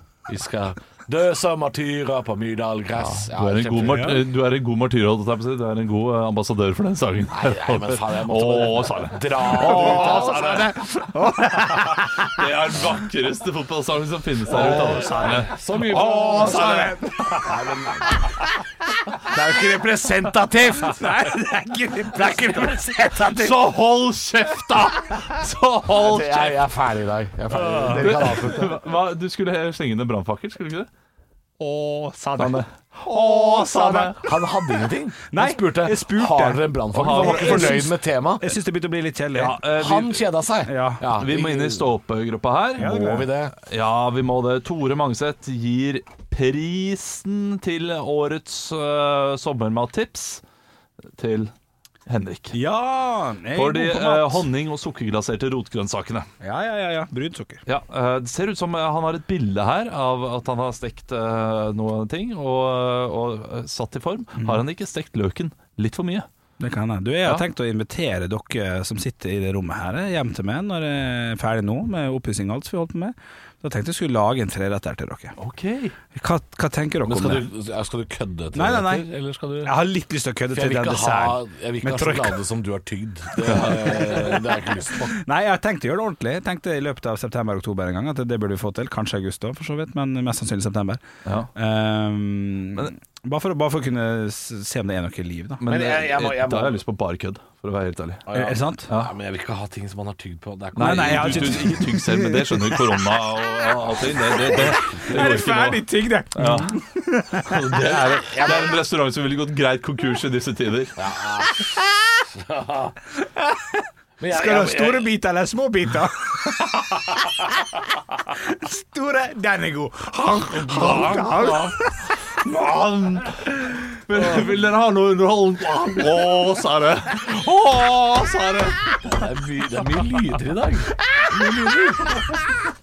Vi skal dø som martyrer på Myrdal gress. Du er, en god kjempefin. mart du er en god martyr, holdt jeg på å si. Du er en god eh, ambassadør for den sangen. Nei, nei, men faen, jeg måtte bare- Å, Sale. Dra det ut, altså. Det er den vakreste fotballsangen som finnes der ute. altså. Sale. Så mye bra. Det er jo ikke representativt! Nei, det er ikke representativt. Så hold kjeft, da! Så hold Jeg, kjeft! jeg er ferdig i dag. Jeg er ferdig. Dere kan avslutte. Hva, du skulle slenge inn en brannfakkel, skulle du ikke det? Åsane. Åsane! Han hadde ingenting. Nei, han spurte, jeg spurte. har dere en brannfakkel. Han var ikke Jeg fornøyd syns- med temaet. Jeg syns det begynte å bli litt kjedelig. Ja, eh, vi, Han kjeda seg. Ja. vi må inn i stå-opp-gruppa her. Må vi det? Ja, vi må det. Tore Mangseth gir prisen til årets uh, sommermattips til Henrik. Ja, jeg er For de god på eh, mat. honning- og sukkerglaserte rotgrønnsakene. Ja, ja, ja, ja. Brunt sukker. Ja, eh, Det ser ut som eh, han har et bilde her av at han har stekt eh, noen ting og, og eh, satt i form. Mm. Har han ikke stekt løken litt for mye? Det kan jeg. Du, jeg har Ja. tenkt å invitere dere eh, som sitter i det rommet her, eh, hjem til meg når jeg er ferdig nå med oppussing og alt som vi holdt på med. Så jeg tenkte jeg skulle lage en fredag der til dere. Ok Hva, hva tenker dere Men om skal det? du, skal du kødde til Nei, nei, nei. dere, Eller skal du Jeg har litt lyst til å kødde For jeg til vil den ikke ha, desserten. jeg vil Med ikke ha trøkk. sjokolade som du har tygd. Det, det har jeg ikke lyst på. Nei, jeg har tenkt å gjøre det ordentlig. Jeg tenkte i løpet av september-oktober en gang at det burde vi få til. Kanskje august òg, for så vidt, men mest sannsynlig september. ja. Ehm, bare, for, å- bare for å kunne s- se om det er noe liv, da. Men, Men jeg- jeg må- jeg eh, da må- har jeg lyst på bare kødd. for å være helt ærlig. Er det sant? Ja. men jeg vil ikke ha ting som man har tygd på. Det er Nei, nei, jeg har du, ikke- du, ikke tygg selv, men det skjønner du. Korona og og alt det, det, det, det, det går ikke nå. ting, det? Ja. Det, er, det er en restaurant som ville gått greit konkurs i disse tider. Men jeg- Skal du ha jeg- store biter eller små biter? store Den er god. Har, har, har. Mann! Vil, vil dere ha noe underholdning? Å, Sare. Å, Sare. Det er mye, det er mye lyder i dag.